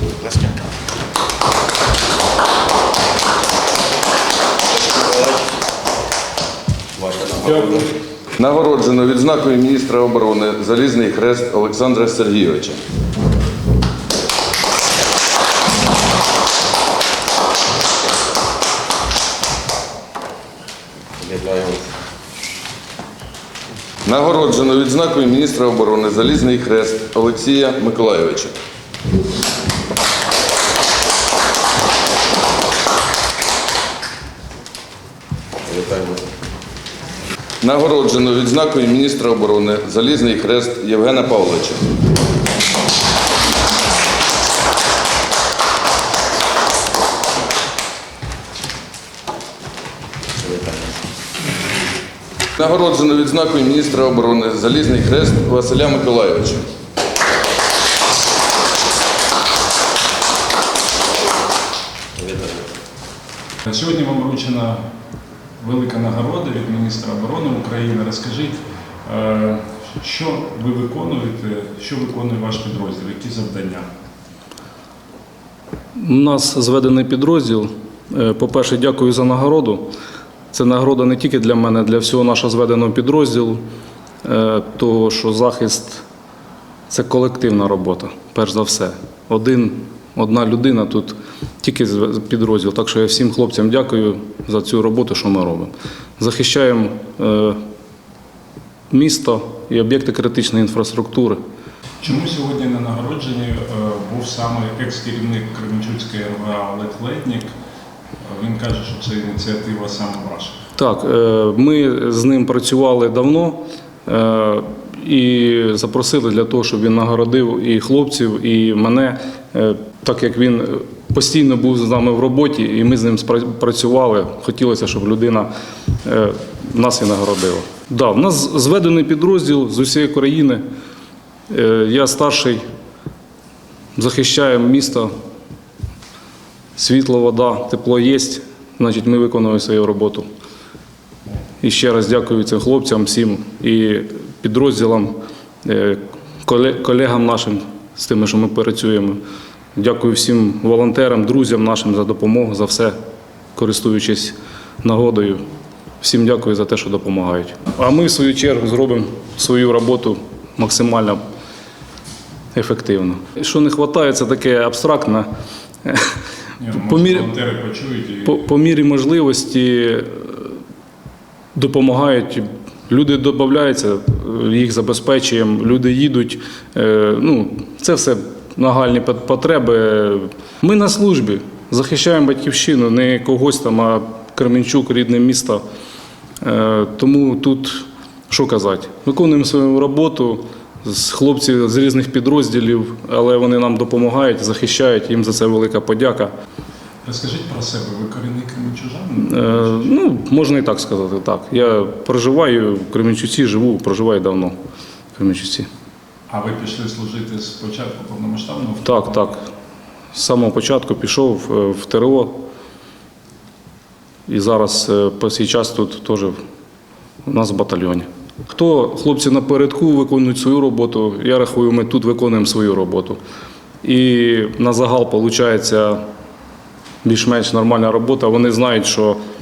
Нагорода. Нагороджено відзнакою міністра оборони Залізний Хрест Олександра Сергійовича. Вітаю. Нагороджено відзнакою міністра оборони Залізний Хрест Олексія Миколайовича. Нагороджено відзнакою міністра оборони Залізний Хрест Євгена Павловича. Нагороджено відзнакою міністра оборони Залізний Хрест Василя Миколайовича. Сьогодні вам вручена велика нагорода від міністра оборони України. Розкажіть, е, що ви виконуєте, що виконує ваш підрозділ, які завдання? У нас зведений підрозділ. Е, По-перше, дякую за нагороду. Це нагорода не тільки для мене, для всього нашого зведеного підрозділу, Е, того, що захист це колективна робота, перш за все. Один, одна людина тут тільки підрозділ. Так що я всім хлопцям дякую за цю роботу, що ми робимо. Захищаємо е, місто і об'єкти критичної інфраструктури. Чому сьогодні на нагородженні е, був саме екс-керівник Кременчуцької РВА Олег Летнік? Він каже, що це ініціатива саме ваша. Так, е, ми з ним працювали давно е, і запросили для того, щоб він нагородив і хлопців, і мене, е, так як він постійно був з нами в роботі, і ми з ним працювали. Хотілося, щоб людина нас і нагородила. Да, в нас зведений підрозділ з усієї країни. Я старший, захищаємо місто. Світло, вода, тепло є, значить ми виконуємо свою роботу. І ще раз дякую цим хлопцям всім і підрозділам, е, колегам нашим з тими, що ми працюємо. Дякую всім волонтерам, друзям нашим за допомогу, за все, користуючись нагодою. Всім дякую за те, що допомагають. А ми, в свою чергу, зробимо свою роботу максимально ефективно. Що не вистачає, це таке абстрактне. Ні, ну, По мірі- почують і По, по мірі можливості е, допомагають. Люди додаються, їх забезпечуємо, люди їдуть. Е, Ну, це все нагальні потреби. Ми на службі захищаємо батьківщину, не когось там, а Кременчук, рідне місто. Е, Тому тут що казати? Виконуємо свою роботу з хлопців з різних підрозділів, але вони нам допомагають, захищають. Їм за це велика подяка. розкажіть про себе. Ви корінний кременчужанин? Е, ну, можна і так сказати, так. Я проживаю в Кременчуці, живу, проживаю давно в Кременчуці. А ви пішли служити з початку повномасштабного Так, так. З самого початку пішов е, в ТРО. І зараз е, по цей час тут теж у нас в батальйоні. Хто хлопці напередку виконують свою роботу, я рахую, ми тут виконуємо свою роботу. І на загал виходить більш-менш нормальна робота. Вони знають, що